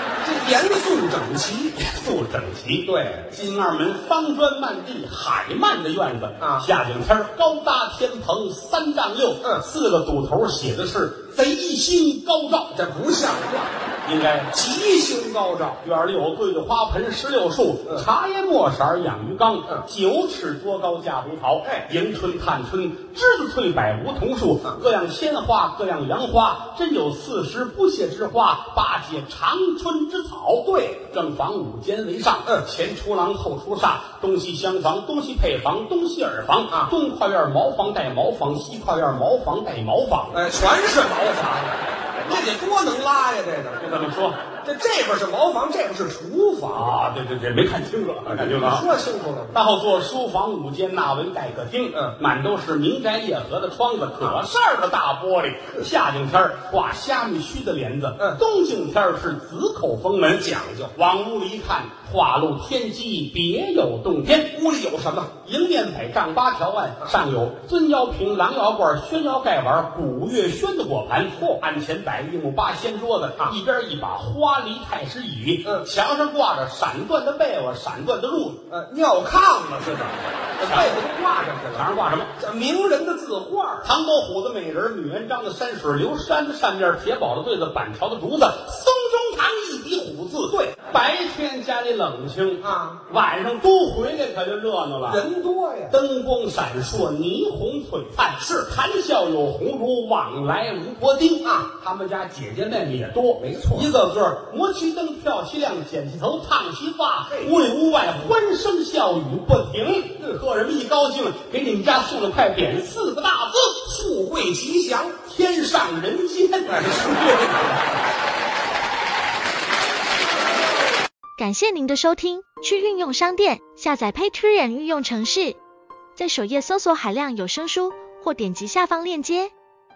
这严肃整齐，肃整齐。对进二门方砖漫地，海漫的院子啊夏景天儿高搭天棚三丈六，嗯四个堵头写的是贼星高照，这不像话，应该。吉星高照，院里有对着花盆石榴树，嗯茶叶墨色儿养鱼缸嗯，九尺多高架胡桃，哎迎春、探春、栀子翠、百梧桐树，嗯各样鲜花，各样洋花，真有四时不谢之花，八节长春之草。对，正房五间为上，嗯前出廊后出煞，东西厢房，东西配房，东西耳房啊东跨院茅房带茅房，西跨院茅房带茅房。哎，全是茅房，那得多能拉呀，这个。就这么说这这边是茅房，这边是厨房，啊？对对对，没看清楚，没看清楚啊。说清楚了吗？到座书房五间，纳文待客厅，嗯啊满都是明宅夜合的窗子，可扇儿的大玻璃。夏景天儿挂虾米须的帘子，嗯冬景天儿是紫口封门，讲究。往屋里一看，画露天机，别有洞天。屋里有什么？啊迎面北丈八条案，上有尊窑瓶、狼窑罐、宣窑盖碗、古月轩的果盘。嚯、案前摆一木八仙桌子，一边一把花梨太师椅，啊嗯墙上挂着闪缎的被窝、闪缎的褥子，呃，尿炕了是怎么？这被子都挂上去墙了。上挂什么？这名人的字画，唐伯虎的美人，吕元璋的山水，刘山的扇面，铁宝的对子，板桥的竹子，松中堂一笔虎字。对，白天家里冷清啊，晚上都回来可就热闹了。人多呀。灯光闪烁，霓虹璀璨，是谈笑有鸿儒，往来无薄丁啊！他们家姐姐妹妹也多，没错一个个儿磨其灯，跳其亮，剪其头，烫其发嘿，屋里屋外欢声笑语不停。客人们一高兴，给你们家送了块匾，四个大字：富贵吉祥，天上人 间。哎，是感感谢您的收听，去运用商店下载 Patreon 运用城市，在首页搜索海量有声书，或点击下方链接